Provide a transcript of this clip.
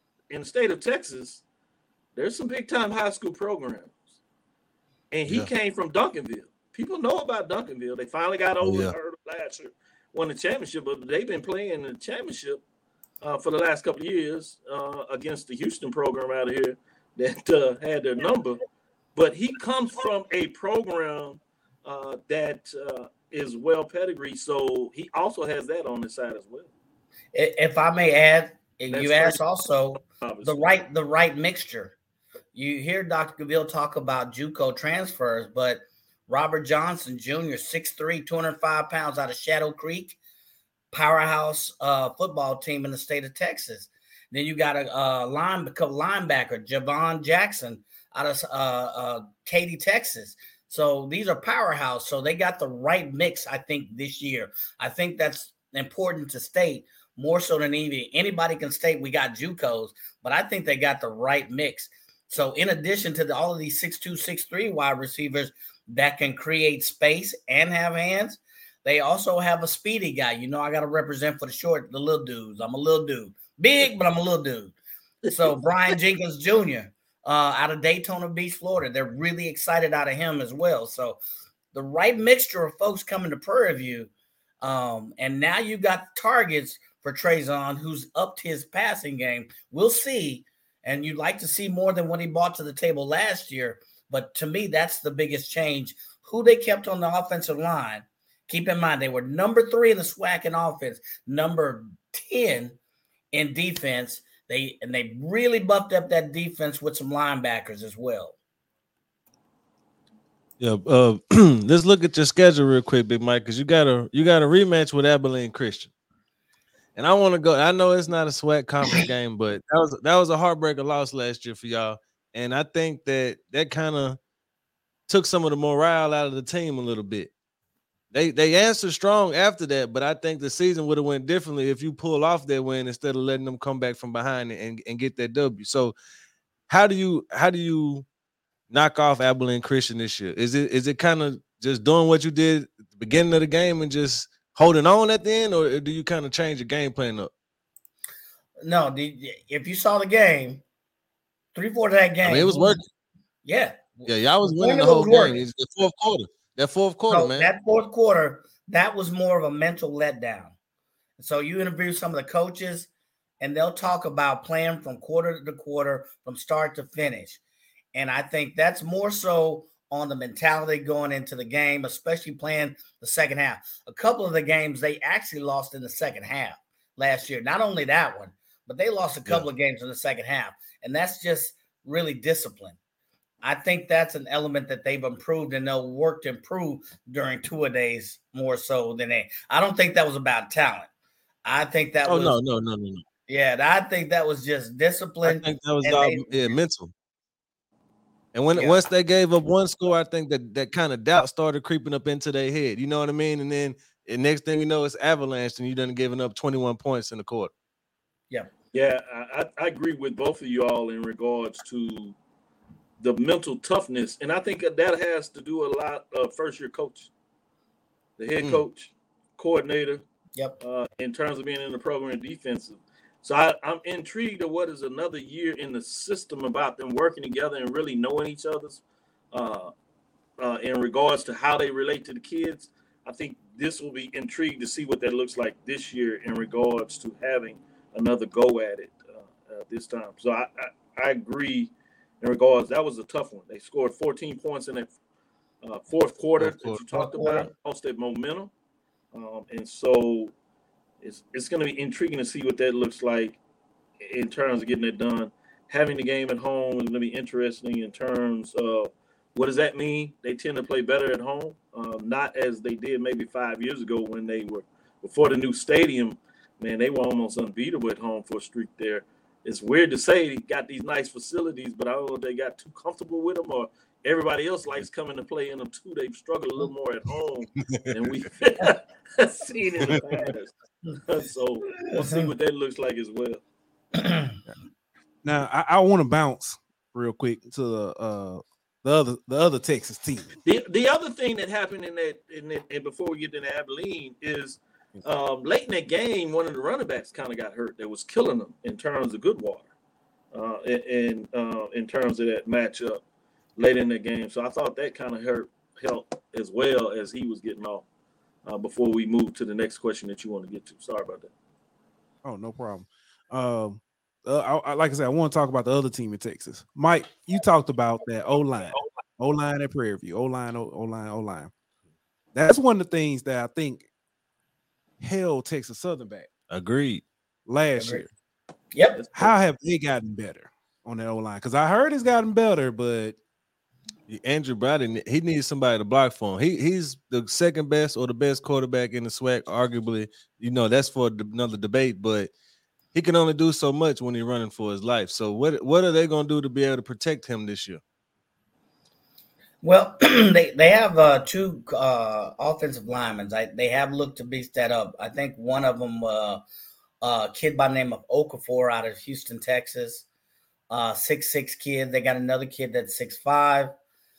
in the state of Texas, there's some big time high school programs, and he Yeah. came from Duncanville. People know about Duncanville. They finally got over Yeah. and heard last year, won the championship, but they've been playing the championship uh, for the last couple of years uh, against the Houston program out of here that uh, had their number. But he comes from a program uh, that uh, is well pedigree, so he also has that on his side as well. If I may add, and That's you asked also obviously. the right the right mixture. You hear Dr. Cavil talk about JUCO transfers, but Robert Johnson Jr., 6'3", 205 pounds out of Shadow Creek, powerhouse uh, football team in the state of Texas. Then you got a, uh line linebacker, Javon Jackson out of uh, uh, Katy, Texas. So these are powerhouse. So they got the right mix, I think, this year. I think that's important to state more so than even anybody can state we got JUCOs, but I think they got the right mix. So in addition to the, all of these six two, six three wide receivers that can create space and have hands, they also have a speedy guy. You know, I got to represent for the short, the little dudes. I'm a little dude, big, but I'm a little dude. So Brian Jenkins Jr. Uh, out of Daytona Beach, Florida, they're really excited out of him as well. So the right mixture of folks coming to Prairie View, um, and now you got targets for Trazon, who's upped his passing game. We'll see. And you'd like to see more than what he brought to the table last year. But to me, that's the biggest change. Who they kept on the offensive line. Keep in mind, they were number three in the SWAC in offense, number 10 in defense. They and they really buffed up that defense with some linebackers as well. Yeah, uh, let's look at your schedule real quick, Big Mike, because you got a you got a rematch with Abilene Christian, and I want to go. I know it's not a SWAC conference game, but that was that was a heartbreaker loss last year for y'all, and I think that that kind of took some of the morale out of the team a little bit. They they answered strong after that, but I think the season would have went differently if you pull off that win instead of letting them come back from behind and, and get that W. So, how do you how do you knock off Abilene Christian this year? Is it is it kind of just doing what you did at the beginning of the game and just holding on at the end, or do you kind of change your game plan up? No, the, if you saw the game, three fourths of that game, I mean, it was working. Yeah, Yeah, y'all was winning the whole game. It's the fourth quarter. That fourth quarter, So man. That fourth quarter, that was more of a mental letdown. So you interview some of the coaches, and they'll talk about playing from quarter to quarter, from start to finish. And I think that's more so on the mentality going into the game, especially playing the second half. A couple of the games they actually lost in the second half last year. Not only that one, but they lost a couple of games in the second half. And that's just really discipline. I think that's an element that they've improved and they'll work to improve during two a days more so than they. I don't think that was about talent. I think that oh was no, no, no, no, no. yeah, I think that was just discipline. I think that was all they- yeah, mental. And when Yeah. once they gave up one score, I think that that kind of doubt started creeping up into their head. You know what I mean? And then the next thing you know, it's avalanche, and you done giving up 21 points in the quarter. Yeah, Yeah, I I agree with both of you all in regards to the mental toughness, and I think that that has to do a lot of first year coach, the head Mm. coach, coordinator, Yep. uh, in terms of being in the program defensive. So I, I'm intrigued of what is another year in the system about them working together and really knowing each other's uh, uh, in regards to how they relate to the kids. I think this will be intrigued to see what that looks like this year in regards to having another go at it uh, uh, this time. So I, I, I agree in regards that was a tough one. They scored 14 points in that uh, fourth quarter Fourth that you talked about, lost that momentum, um, and so it's it's going to be intriguing to see what that looks like in terms of getting it done. Having the game at home is going to be interesting in terms of what does that mean. They tend to play better at home, um, not as they did maybe five years ago when they were before the new stadium. Man, they were almost unbeatable at home for a streak there. It's weird to say they got these nice facilities, but I don't know if they got too comfortable with them or everybody else likes coming to play in them too. They've struggled a little more at home than we've seen in the past. so we'll see what that looks like as well. Now I, I want to bounce real quick to the uh the other the other Texas team. The the other thing that happened in that in that, and before we get into Abilene is um, late in that game, one of the running backs kind of got hurt. That was killing them in terms of Goodwater. uh, in uh, in terms of that matchup late in the game. So I thought that kind of hurt helped as well as he was getting off. Uh, before we move to the next question that you want to get to, sorry about that. Oh, no problem. Um, uh, I, I, like I said, I want to talk about the other team in Texas. Mike, you talked about that O line, O line at Prairie View, O line, O line, O line. That's one of the things that I think held Texas Southern back. Agreed. Last Agreed. year. Yep. How have they gotten better on that O line? Because I heard it's gotten better, but Andrew Bradley, he needs somebody to block for him. He he's the second best or the best quarterback in the SWAC, arguably. You know that's for another debate, but he can only do so much when he's running for his life. So what what are they going to do to be able to protect him this year? Well, they they have uh, two uh, offensive linemen. I, they have looked to beef that up. I think one of them, uh, a kid by the name of Okafor out of Houston, Texas, uh, six six kid. They got another kid that's six five.